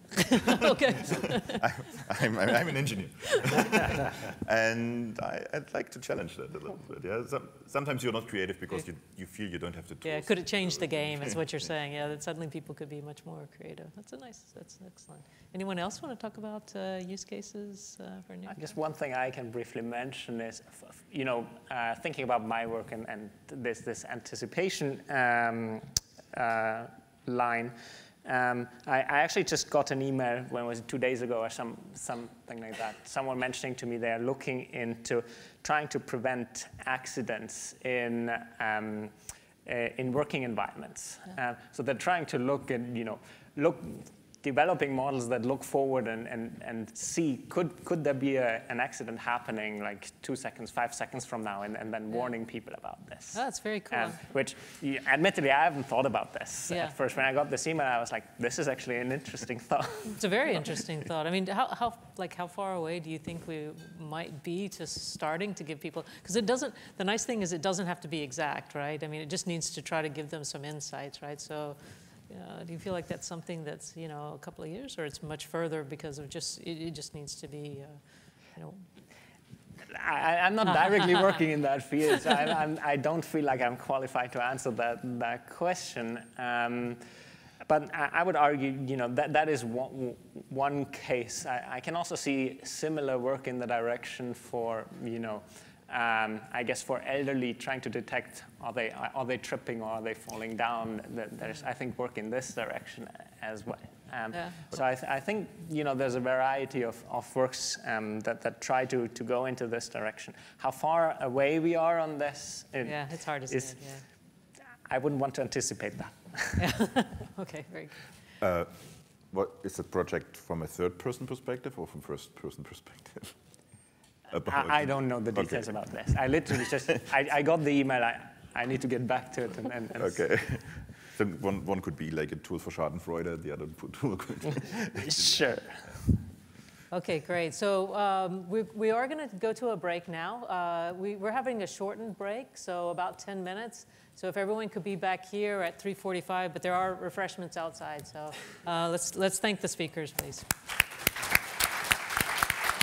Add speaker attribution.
Speaker 1: okay.
Speaker 2: I, I'm, I'm, I'm an engineer. and I, I'd like to challenge that a little bit. Yeah? Some, sometimes you're not creative because you, you feel you don't have to. tools.
Speaker 1: Yeah, could it change the game? Is what you're saying? Yeah, that suddenly people could be much more creative. That's a nice. That's excellent. Anyone else want to talk about uh, use cases uh, for new?
Speaker 3: I guess one thing I can briefly mention is, f- f- you know, uh, thinking about my work and, and this, this anticipation um, uh, line. Um, I, I actually just got an email when was it two days ago or some something like that. Someone mentioning to me they're looking into trying to prevent accidents in um, uh, in working environments. Uh, so they're trying to look at you know look developing models that look forward and, and, and see could, could there be a, an accident happening like two seconds, five seconds from now, and, and then warning people about this.
Speaker 1: Oh, that's very cool.
Speaker 3: Um, which, admittedly, I haven't thought about this
Speaker 1: Yeah.
Speaker 3: at first. When I got this email, I was like, this is actually an interesting thought.
Speaker 1: It's a very interesting thought. I mean, how, how like how far away do you think we might be to starting to give people? Because it doesn't. The nice thing is it doesn't have to be exact, right? I mean, it just needs to try to give them some insights, right? So. Uh, do you feel like that's something that's you know a couple of years, or it's much further because of just it, it just needs to be, uh, you know,
Speaker 3: I, I'm not directly working in that field, so I'm, I'm, I don't feel like I'm qualified to answer that, that question. Um, but I, I would argue, you know, that, that is one, one case. I, I can also see similar work in the direction for, you know, um, I guess for elderly trying to detect are they, are they tripping or are they falling down. There's, I think, work in this direction as well. Um,
Speaker 1: Yeah.
Speaker 3: So I, th- I think you know there's a variety of, of works um, that, that try to, to go into this direction. How far away we are on this? it
Speaker 1: yeah, it's hard to say.
Speaker 3: is-
Speaker 1: Yeah.
Speaker 3: I wouldn't want to anticipate that.
Speaker 1: Okay, very good.
Speaker 2: Uh, what is the project from a third-person perspective or from first-person perspective? About-
Speaker 3: I, I don't know the
Speaker 2: Okay.
Speaker 3: details about this. I literally just I, I got the email. I, I need to get back to it and, and, and
Speaker 2: Okay. So one, one could be like a tool for Schadenfreude, the other tool could be.
Speaker 3: sure.
Speaker 1: Okay, great. So um, we, we are going to go to a break now. Uh, we, we're having a shortened break, so about 10 minutes. So if everyone could be back here at 3:45, but there are refreshments outside. So uh, let's let's thank the speakers, please.